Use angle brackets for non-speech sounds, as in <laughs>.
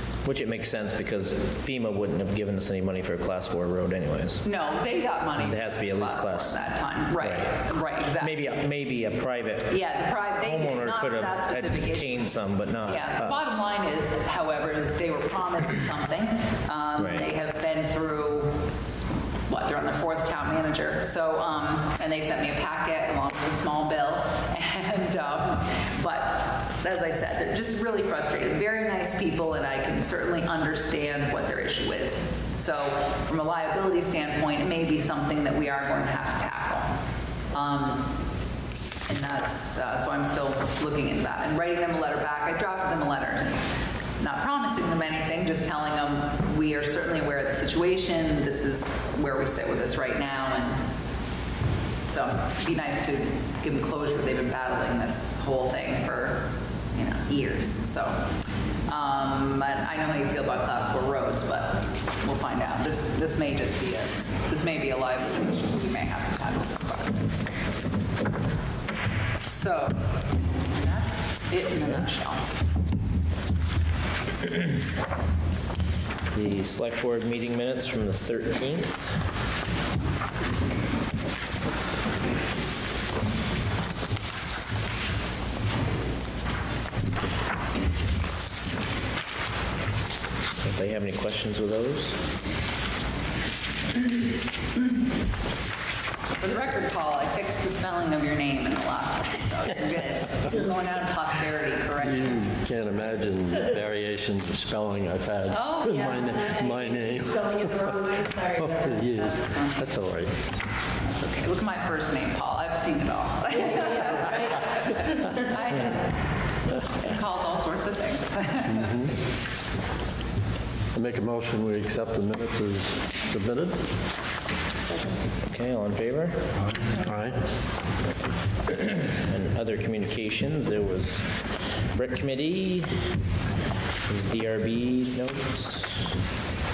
Which it makes sense because FEMA wouldn't have given us any money for a class four road anyways. No, they got money. It has to be at least four class- At that time, right, right, exactly. Maybe, a- maybe a private Yeah, the private, they did, homeowner not could for that have specific issue. obtained some, but not Yeah, the us. bottom line is, however, is they So, um, and they sent me a packet along with a small bill. <laughs> And, um, but as I said, they're just really frustrated. Very nice people, and I can certainly understand what their issue is. So from a liability standpoint, it may be something that we are going to have to tackle. Um, and that's, uh, so I'm still looking into that and writing them a letter back. I drafted them a letter, not promising them anything, just telling them, we are certainly aware of the situation, this is where we sit with this right now, and so it'd be nice to give them closure. They've been battling this whole thing for, you know, years, so Um, and I know how you feel about class four roads, but we'll find out. This, this may just be a, this may be a lively issue, so we may have to tackle this project. So, that's it in a nutshell. The select board meeting minutes from the 13th. Anybody have any questions with those? For the record, Paul, I fixed the spelling of your name in the last one, so you're good. You're going out of posterity, correct? You can't imagine the variations of spelling I've had Oh, in yes. my na- my name Spelling it the wrong way, sorry. over the years. That's all right. That's okay. Look at my first name, Paul. I've seen it all. <laughs> I called all sorts of things. Mm-hmm. I make a motion, we accept the minutes as submitted. Okay, all in favor? Aye. And other communications, there was rec committee, there's DRB notes.